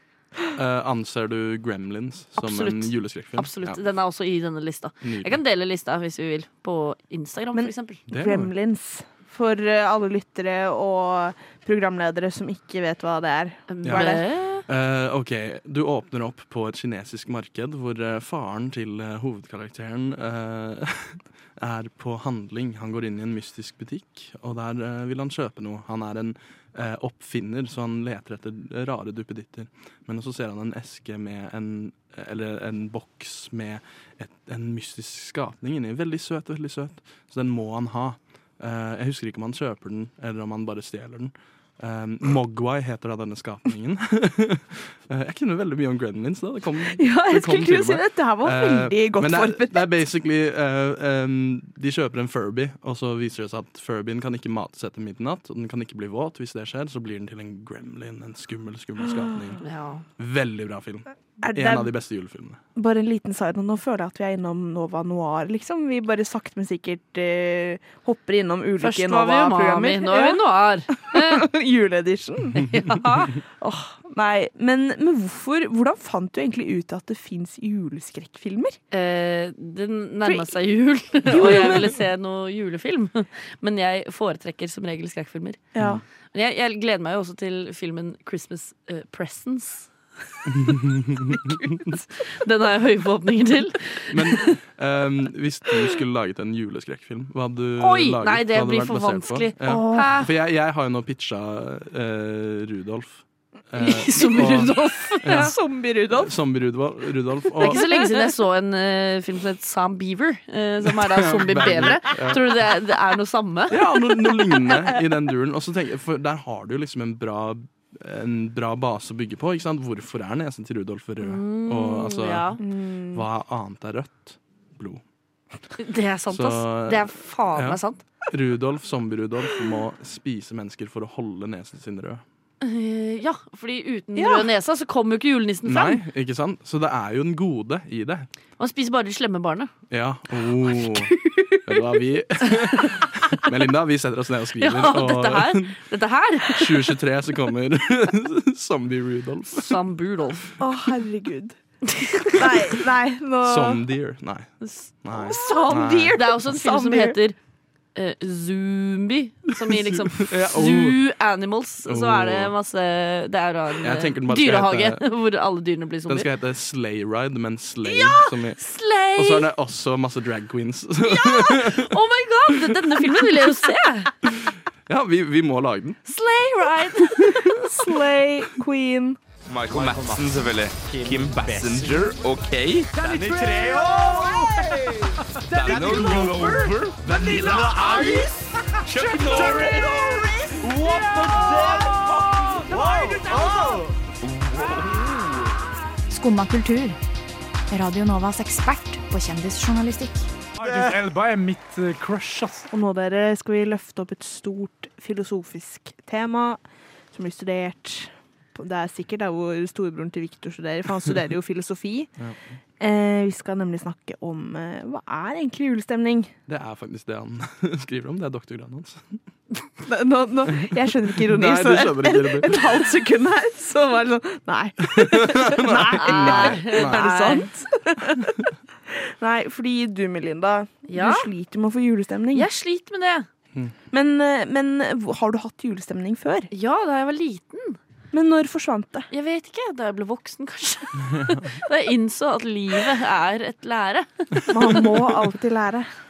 Eh, anser du Gremlins som en Absolutt. juleskrekkfilm? Absolutt. Ja. Den er også i denne lista. Nydelig. Jeg kan dele lista hvis vi vil, på Instagram, Men for eksempel. Gremlins. For eh, alle lyttere og programledere som ikke vet hva det er. Hva er det? Eh, ok, Du åpner opp på et kinesisk marked hvor eh, faren til eh, hovedkarakteren eh, er på handling. Han går inn i en mystisk butikk, og der eh, vil han kjøpe noe. Han er en eh, oppfinner, så han leter etter rare duppeditter. Men så ser han en eske med en eller en boks med et, en mystisk skapning inni. Veldig søt, veldig søt. Så den må han ha. Eh, jeg husker ikke om han kjøper den, eller om han bare stjeler den. Um, Mogwai heter da denne skapningen. Eh, jeg kunne veldig mye om Gremlins. Da. Det kom, Ja, jeg det kom skulle til til å si meg. det. Dette her var Eh, veldig godt men det er, Det er basically eh, um, De kjøper en Furby, og så viser det seg at Furbyen kan ikke mates etter midnatt. Og den kan ikke bli våt. Hvis det skjer, så blir den til en gremlin. En skummel, skummel skapning. Ja. Veldig bra film. Er det- En av de beste julefilmene. Bare en liten side note. Nå føler jeg at vi er innom Nova Noir, liksom. Vi bare sakte, men sikkert eh, hopper innom ulike Først var vi umami, Nova-programmer. nå er vi noir. noir. Juleedition. Åh, nei, men, men hvorfor Hvordan fant du egentlig ut at det fins juleskrekkfilmer? Eh, det nærma For- seg jul, Jo, og jeg men- ville se noe julefilm. Men jeg foretrekker som regel skrekkfilmer. Ja. Men jeg, jeg gleder meg jo også til filmen 'Christmas eh, Presents'. Den har jeg høye forhåpninger til. Men ehm, hvis du skulle laget en juleskrekkfilm, hva hadde du Oi, laget? nei, det Hva hadde blir vært for basert på? vanskelig. Ja. Åh. For jeg, jeg har jo nå pitcha eh, Rudolf. Eh, Som Rudolf. Ja. Zombie-Rudolf. Zombie-Rudolf. Rudolf, Det er og- ikke så lenge siden jeg så en eh, film som het Sam Beaver, eh, som er da zombie-bevere. Ja. Tror du det er, det er noe samme? Ja, noe, noe lignende i den duren. Og så tenker jeg, for der har du jo liksom en bra en bra base å bygge på. ikke sant? Hvorfor er nesen til Rudolf rød? Mm, og altså, ja. hva annet er rødt? Blod. Det er sant, Så- ass. Det er faen Ja. meg sant. Rudolf, zombie-Rudolf, må spise mennesker for å holde nesen sin rød. Eh, ja, fordi uten Ja. rød nesa så kommer jo ikke julenissen fram. Nei, ikke sant? Så det er jo den gode i det. Man spiser bare de slemme barna. Ja. Oh. Vet du hva, vi Melinda, vi setter oss ned og Ja, skriver. dette her. Dette her. Og 2023 så kommer Zombie Rudolf. Sam Budolf. Å, herregud. nei, nei, nå Somdeer. Nei. Nei. Somdeer. Det er også en film som Zombie. heter eh, Zombie. Som i liksom Ja, oh. Zoo Animals. Så Oh. er det masse Det er da en Jeg tenker eh, den bare skal dyrehage hete- hvor alle dyrene blir Den zombier. skal hete Slay Ride, men Slay Ja! som i Slay! Og så er det også masse drag queens. Oh my god! Denne filmen vil jeg jo se! ja, vi, vi må lage den. Slay ride! Slay queen. Michael Madsen, selvfølgelig. Kim Bassinger, OK. Danny Trejo! Danny Glover! Vanilla Ice! Chuck Norris! What the fuck? Skumma kultur. Radio Novas ekspert på kjendisjournalistikk. Idris Elba er mitt eh, crush, ass. Og nå dere skal vi løfte opp et stort filosofisk tema som blir studert på Det er sikkert der hvor storebroren til Viktor studerer, for han studerer jo filosofi. Ja. Eh, vi skal nemlig snakke om eh, hva er egentlig julestemning? Det er faktisk det han skriver om. Det er doktorgraden hans. Nå, nå, nå, jeg skjønner ikke ironi, Nei, du så et, skjønner ikke et, ironi. et halvt sekund her, så var det sånn Nei. Nei. Er det sant? Nei, fordi du, Melinda, Ja? du sliter med å få julestemning. Jeg sliter med det. Men, eh, men har du hatt julestemning før? Ja, da jeg var liten. Men når forsvant det? Jeg vet ikke. Da jeg ble voksen, kanskje. Da jeg innså at livet er et lære. Man må alltid lære.